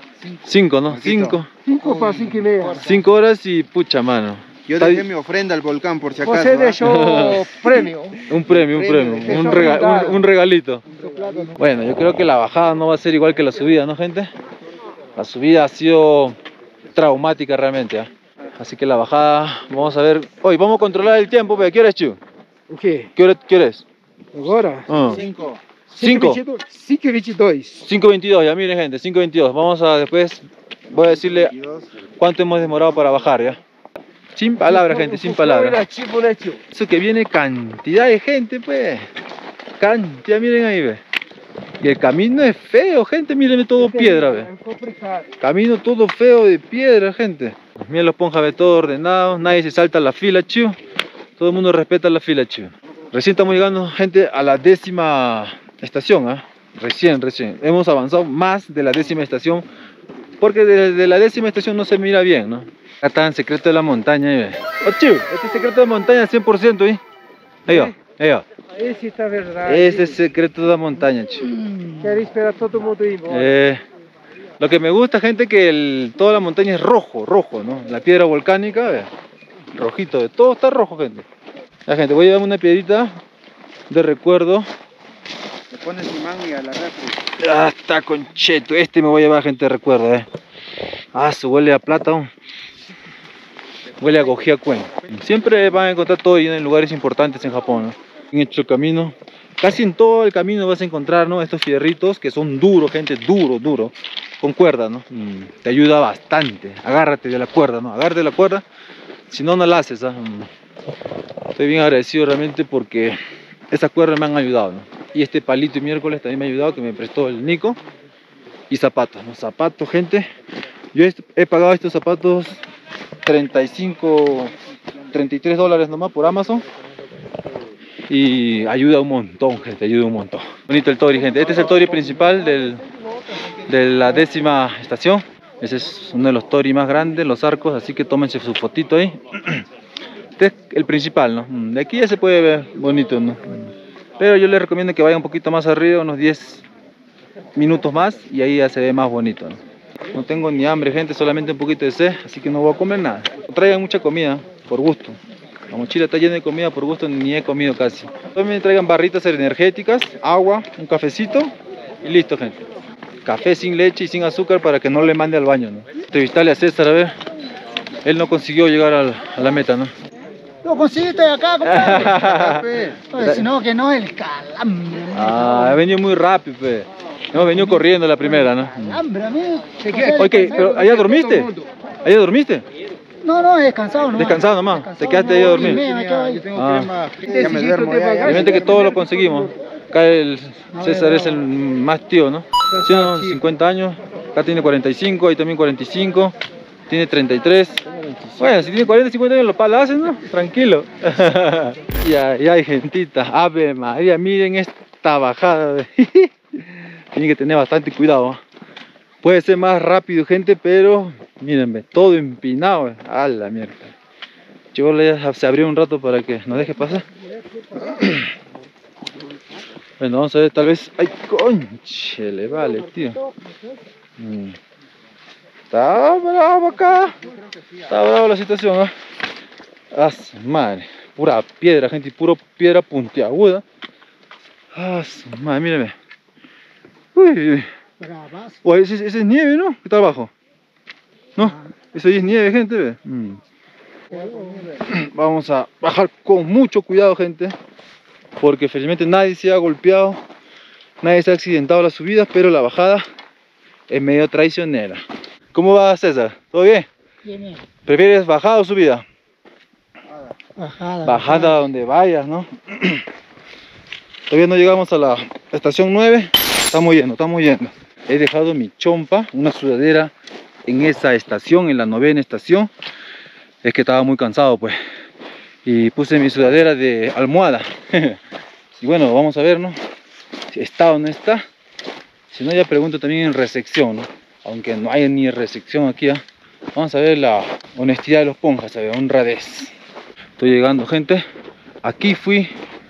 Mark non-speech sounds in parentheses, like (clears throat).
Cinco, ¿no? Cinco. Cinco para cinco e meia. Cinco horas y pucha, mano. Yo dejé mi ofrenda al volcán por si acaso. ¿ah? deixou (laughs) prêmio. Un premio, un premio, Premio, un, rega- un- un regalito. Bueno, yo creo que la bajada no va a ser igual que la subida, ¿no, gente? La subida ha sido traumática realmente, ¿ah? Así que la bajada, vamos a ver. Hoy vamos a controlar el tiempo, pero ¿qué hora es, Chu? ¿Qué hora qué hora es? Agora? Ah, Cinco. Cinco. 5 e 22. 5.22, ya miren, gente, 5.22. Vamos a después, voy a decirle 22. cuánto hemos demorado para bajar, ¿ya? Sin palabras, gente, sin palabras. Eso que viene cantidad de gente, pues. Cantidad, miren ahí, ve. Y el camino es feo, gente, miren todo piedra, ve. Camino todo feo de piedra, gente. Miren los ponjas, ve, todo ordenado. Nadie se salta la fila, chivo. Todo el mundo respeta la fila, chivo. Recién estamos llegando, gente, a la décima estación, ¿ah? Recién, recién. Hemos avanzado más de la décima estación. Porque desde la décima estación no se mira bien, ¿no? Acá está el secreto de la montaña, ahí ve. Oh, chivo, este es secreto de montaña 100%, ¿eh? Ahí va, ahí va. Esse tá verdade. Ese es el secreto de la montaña, chivo. Quero esperar todo mundo ir embora. Eh, lo que me gusta, gente, que el- toda la montaña es rojo, rojo, ¿no? La piedra volcánica, vea, rojito, de todo está rojo, gente. La gente, voy a llevarme una piedrita de recuerdo. Le pones imán y a la refri. Ah, está concheto, este me voy a llevar, gente, de recuerdo, eh. Ah, se huele a plata, aún. Huele a Gojiacuen. Siempre van a encontrar todo ahí en lugares importantes en Japón, ¿no? En el camino, casi en todo el camino vas a encontrar, ¿no? Estos fierritos que son duros, gente, duro, duro, con cuerda, ¿no? Mm, te ayuda bastante. Agárrate de la cuerda, ¿no? Agárrate de la cuerda, si no, no la haces. Mm. Estoy bien agradecido realmente porque esas cuerdas me han ayudado, ¿no? Y este palito y miércoles también me ha ayudado, que me prestó el Nico. Y zapatos, ¿no? Zapatos, gente. Yo he pagado estos zapatos 35, 33 dólares nomás por Amazon. Y ayuda un montón, gente, ayuda un montón. Bonito el Tori, gente. Este es el Tori principal del, de la décima estación. Ese es uno de los Tori más grandes, los arcos, así que tómense su fotito ahí. (clears throat) Este es el principal, ¿no? Mm, De aquí ya se puede ver bonito, ¿no? Pero yo les recomiendo que vayan un poquito más arriba, unos 10 minutos más, y ahí ya se ve más bonito, ¿no? No tengo ni hambre, gente, solamente un poquito de sed, así que no voy a comer nada. Traigan mucha comida, por gusto. La mochila está llena de comida, por gusto ni he comido casi. También traigan barritas energéticas, agua, un cafecito y listo, gente. Café sin leche y sin azúcar para que no le mande al baño, ¿no? Entrevistarle a César, a ver. Él no consiguió llegar al- a la meta, ¿no? Lo conseguiste acá, compadre. Oye, (laughs) si no, que no, el calambre. Ah, ha venido muy rápido, pe. Hemos venido corriendo la primera, ¿no? Ok, pero ¿allá dormiste? ¿Allá dormiste? No, no, descansado nomás. Descansado nomás, te Descansado, quedaste ahí a dormir. Yo tengo Ah. Ya me duermo. Obviamente que todo lo conseguimos. Acá el César es el más tío, ¿no? Sí, ¿no? 50 años, acá tiene 45, ahí también 45, tiene 33. Bueno, si tiene 40, 50 años, lo hacen, ¿no? Tranquilo. (laughs) y ahí hay gentita. Ave María, miren esta bajada. (laughs) Tienen que tener bastante cuidado, ¿ah? Puede ser más rápido, gente, pero mírenme, todo empinado. A la mierda. Yo le se abrió un rato para que nos deje pasar. (clears throat) Bueno, vamos a ver, tal vez. ¡Ay, conche! Le vale, tío. Mm. Está bravo acá. Está bravo la situación, ¿ah? Ah, madre. Pura piedra, gente, y puro piedra puntiaguda. Ah, madre, míreme. Uy, uy, uy. Bravas. Oye, ese, ese es nieve, ¿no? ¿Qué está abajo? ¿No? Eso ahí es nieve, gente, ve. Mm. (clears throat) Vamos a bajar con mucho cuidado, gente. Porque felizmente nadie se ha golpeado, nadie se ha accidentado la subida, pero la bajada es medio traicionera. ¿Cómo va César? ¿Todo bien? Bien, bien. ¿Prefieres bajada o subida? Bajada. Bajada donde vayas, ¿no? (clears throat) Todavía no llegamos a la estación 9. Estamos yendo, estamos yendo. He dejado mi chompa, una sudadera en esa estación, en la novena estación. Es que estaba muy cansado, pues. Y puse mi sudadera de almohada. (laughs) y bueno, vamos a ver, ¿no? Si está o no está. Si no, ya pregunto también en recepción, ¿no? Aunque no hay ni recepción aquí, ¿ah? Vamos a ver la honestidad de los ponjas, a ver, honradez. Estoy llegando, gente. Aquí fui,